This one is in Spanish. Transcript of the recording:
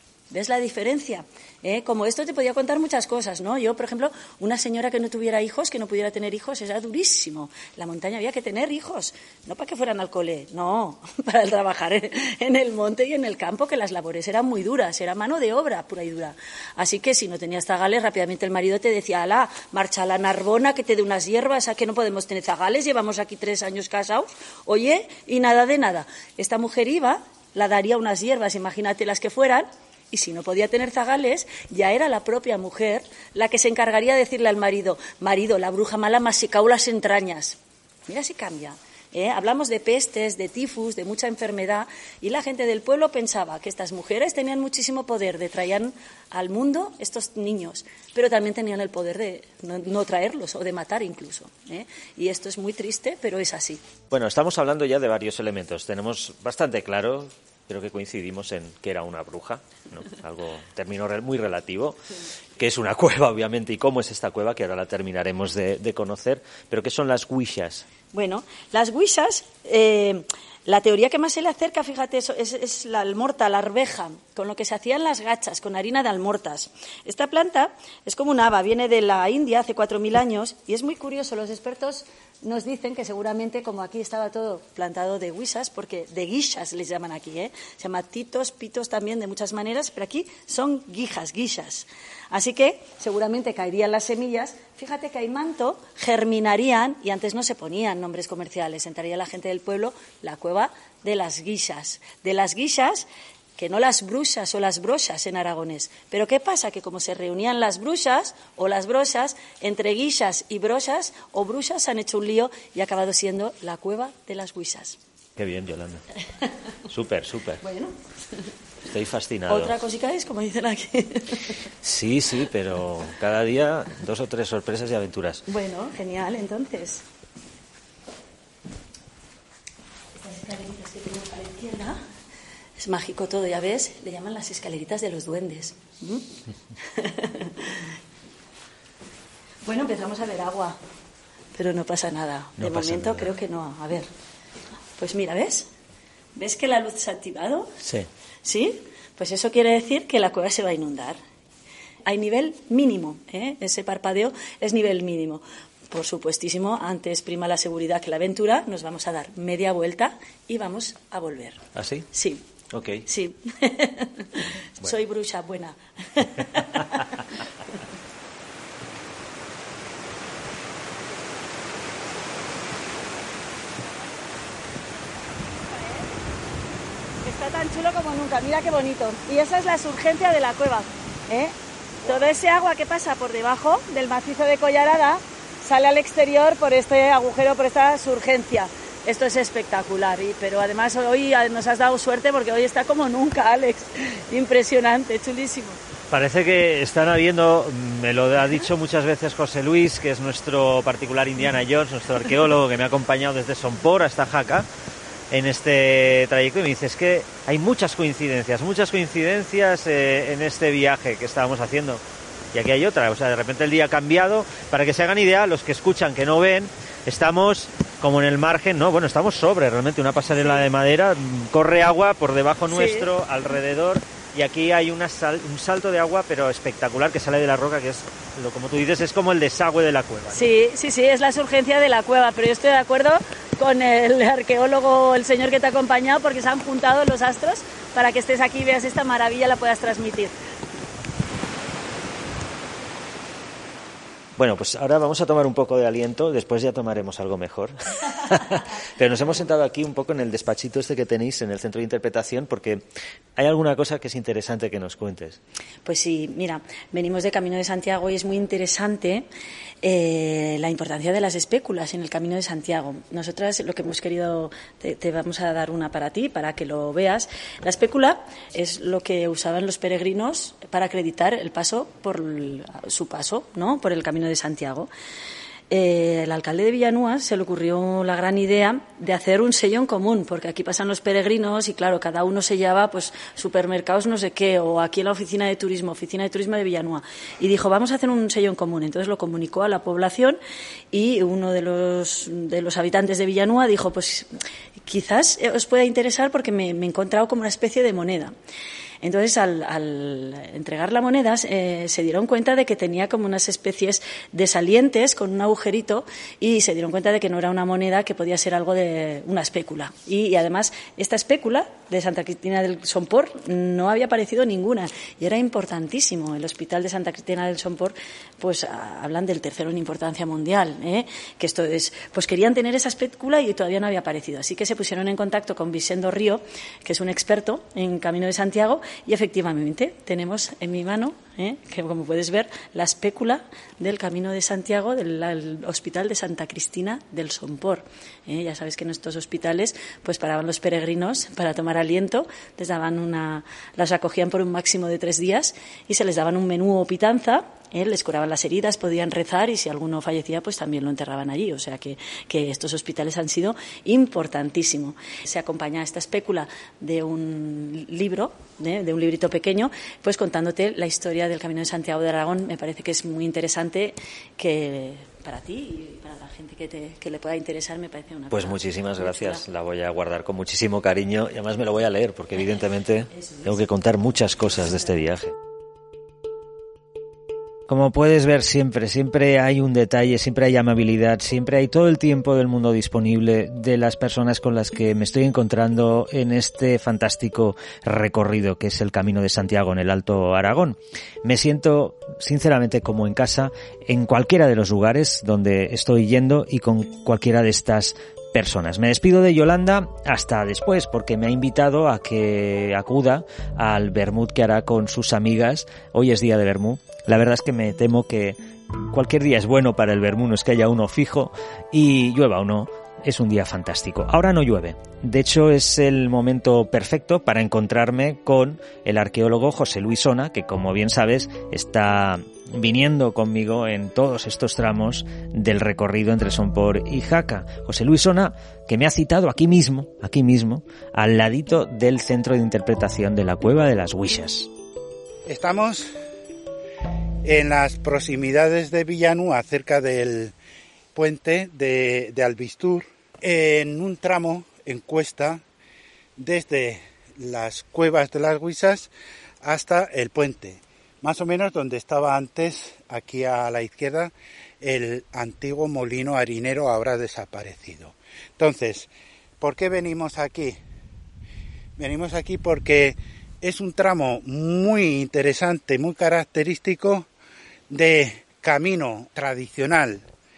¿Ves la diferencia? ¿eh? Como esto te podía contar muchas cosas, ¿no? Yo, por ejemplo, una señora que no tuviera hijos, que no pudiera tener hijos, era durísimo. La montaña había que tener hijos, no para que fueran al cole, no, para trabajar en el monte y en el campo, que las labores eran muy duras, era mano de obra pura y dura. Así que si no tenías zagales, rápidamente el marido te decía, ala, marcha a la Narbona, que te dé unas hierbas, a que no podemos tener zagales, llevamos aquí tres años casados, oye, y nada de nada. Esta mujer iba, la daría unas hierbas, imagínate las que fueran, y si no podía tener zagales, ya era la propia mujer la que se encargaría de decirle al marido, marido, la bruja mala masicao las entrañas. Mira si cambia. ¿eh? Hablamos de pestes, de tifus, de mucha enfermedad, y la gente del pueblo pensaba que estas mujeres tenían muchísimo poder de traer al mundo estos niños, pero también tenían el poder de no, traerlos o de matar incluso. ¿eh? Y esto es muy triste, pero es así. Bueno, estamos hablando ya de varios elementos. Tenemos bastante claro creo que coincidimos en que era una bruja, algo término muy relativo, que es una cueva, obviamente, y cómo es esta cueva, que ahora la terminaremos de, conocer, pero ¿qué son las guishas? Bueno, las guishas, eh, la teoría que más se le acerca, fíjate, es, es, la almorta, la arveja, con lo que se hacían las gachas, con harina de almortas. Esta planta es como un haba, viene de la India hace 4.000 años, y es muy curioso, los expertos nos dicen que seguramente, como aquí estaba todo plantado de guisas, porque de guishas les llaman aquí, ¿eh? se llama titos, pitos también de muchas maneras, pero aquí son guijas, guishas. Así que seguramente caerían las semillas. Fíjate que hay manto, germinarían, y antes no se ponían nombres comerciales, entraría la gente del pueblo, la cueva de las guisas. De las guisas que no las brujas o las brochas en aragonés. Pero ¿qué pasa? Que como se reunían las brujas o las brochas, entre guisas y brochas o brujas han hecho un lío y ha acabado siendo la cueva de las guisas. Qué bien, Yolanda. súper, súper. Bueno. Estoy fascinado. Otra cosita es, como dicen aquí. sí, sí, pero cada día dos o tres sorpresas y aventuras. Bueno, genial, entonces. Es mágico todo, ya ves, le llaman las escaleritas de los duendes. ¿Mm? bueno, empezamos a ver agua, pero no pasa nada. de momento creo que no. A ver, pues mira, ¿ves? ¿Ves que la luz se ha activado? Sí. ¿Sí? Pues eso quiere decir que la cueva se va a inundar. Hay nivel mínimo, ¿eh? ese parpadeo es nivel mínimo. Por supuestísimo, antes prima la seguridad que la aventura, nos vamos a dar media vuelta y vamos a volver. ¿Ah, sí? Ok. Sí. Soy bruja buena. Está tan chulo como nunca, mira qué bonito. Y esa es la surgencia de la cueva. ¿eh? Todo ese agua que pasa por debajo del macizo de Collarada sale al exterior por este agujero, por esta surgencia esto es espectacular. Y, pero además hoy nos has dado suerte porque hoy está como nunca, Alex. Impresionante, chulísimo. Parece que están habiendo, me lo ha dicho muchas veces José Luis, que es nuestro particular Indiana Jones, nuestro arqueólogo que me ha acompañado desde Sompor hasta Jaca en este trayecto y me dice es que hay muchas coincidencias, muchas coincidencias eh, en este viaje que estábamos haciendo. Y aquí hay otra, o sea, de repente el día ha cambiado. Para que se hagan idea, los que escuchan, que no ven, estamos como en el margen, no, bueno, estamos sobre realmente una pasarela de madera, corre agua por debajo nuestro, alrededor, y aquí hay una un salto de agua, pero espectacular, que sale de la roca, que es, lo como tú dices, es como el desagüe de la cueva. Sí, sí, sí, es la surgencia de la cueva, pero yo estoy de acuerdo con el arqueólogo, el señor que te ha acompañado, porque se han juntado los astros para que estés aquí y veas esta maravilla, la puedas transmitir. Bueno, pues ahora vamos a tomar un poco de aliento, después ya tomaremos algo mejor. Pero nos hemos sentado aquí un poco en el despachito este que tenéis en el centro de interpretación porque hay alguna cosa que es interesante que nos cuentes. Pues sí, mira, venimos de Camino de Santiago y es muy interesante eh, la importancia de las espéculas en el Camino de Santiago. Nosotras lo que hemos querido, te, vamos a dar una para ti, para que lo veas. La espécula es lo que usaban los peregrinos para acreditar el paso por su paso, ¿no? Por el Camino de Santiago. eh, el alcalde de Villanúa se le ocurrió la gran idea de hacer un sello en común, porque aquí pasan los peregrinos y claro, cada uno sellaba pues supermercados no sé qué, o aquí en la oficina de turismo, oficina de turismo de Villanúa. Y dijo, vamos a hacer un sello en común. Entonces lo comunicó a la población y uno de los, de los habitantes de Villanúa dijo, pues quizás os pueda interesar porque me, me he encontrado como una especie de moneda. Entonces, al, entregar la moneda, eh, se dieron cuenta de que tenía como unas especies de salientes con un agujerito y se dieron cuenta de que no era una moneda, que podía ser algo de una espécula. Y, además, esta espécula de Santa Cristina del Sompor no había aparecido ninguna y era importantísimo. El Hospital de Santa Cristina del Sompor, pues hablan del tercero en importancia mundial, ¿eh? que esto es, pues querían tener esa espécula y todavía no había aparecido. Así que se pusieron en contacto con Vicendo Río, que es un experto en Camino de Santiago, y efectivamente tenemos en mi mano, ¿eh? que como puedes ver, la espécula del Camino de Santiago del Hospital de Santa Cristina del Sompor. ¿Eh? Ya sabes que en estos hospitales pues paraban los peregrinos para tomar aliento, les daban una, las acogían por un máximo de tres días y se les daban un menú o pitanza ¿eh? les curaban las heridas, podían rezar y si alguno fallecía, pues también lo enterraban allí. O sea que, estos hospitales han sido importantísimos. Se acompaña esta espécula de un libro, ¿eh? de un librito pequeño, pues contándote la historia del Camino de Santiago de Aragón. Me parece que es muy interesante que para ti y para la gente que, le pueda interesar me parece una Pues muchísimas gracias, la voy a guardar con muchísimo cariño y además me lo voy a leer porque evidentemente tengo que contar muchas cosas de este viaje. Como puedes ver siempre, siempre hay un detalle, siempre hay amabilidad, siempre hay todo el tiempo del mundo disponible de las personas con las que me estoy encontrando en este fantástico recorrido que es el Camino de Santiago en el Alto Aragón. Me siento sinceramente como en casa en cualquiera de los lugares donde estoy yendo y con cualquiera de estas personas. Me despido de Yolanda hasta después porque me ha invitado a que acuda al Bermud que hará con sus amigas. Hoy es día de Bermud. La verdad es que me temo que cualquier día es bueno para el Bermud, no es que haya uno fijo y llueva o no, es un día fantástico. Ahora no llueve. De hecho, es el momento perfecto para encontrarme con el arqueólogo José Luis Sona, que como bien sabes está viniendo conmigo en todos estos tramos del recorrido entre Sompor y Jaca. José Luis Sona, que me ha citado aquí mismo, aquí mismo, al ladito del centro de interpretación de la Cueva de las Huishas. Estamos en las proximidades de Villanúa, cerca del puente de, Albistur, en un tramo en cuesta desde las cuevas de las Huisas hasta el puente, más o menos donde estaba antes, aquí a la izquierda, el antiguo molino harinero ahora desaparecido. Entonces, ¿por qué venimos aquí? Venimos aquí porque es un tramo muy interesante, muy característico de camino tradicional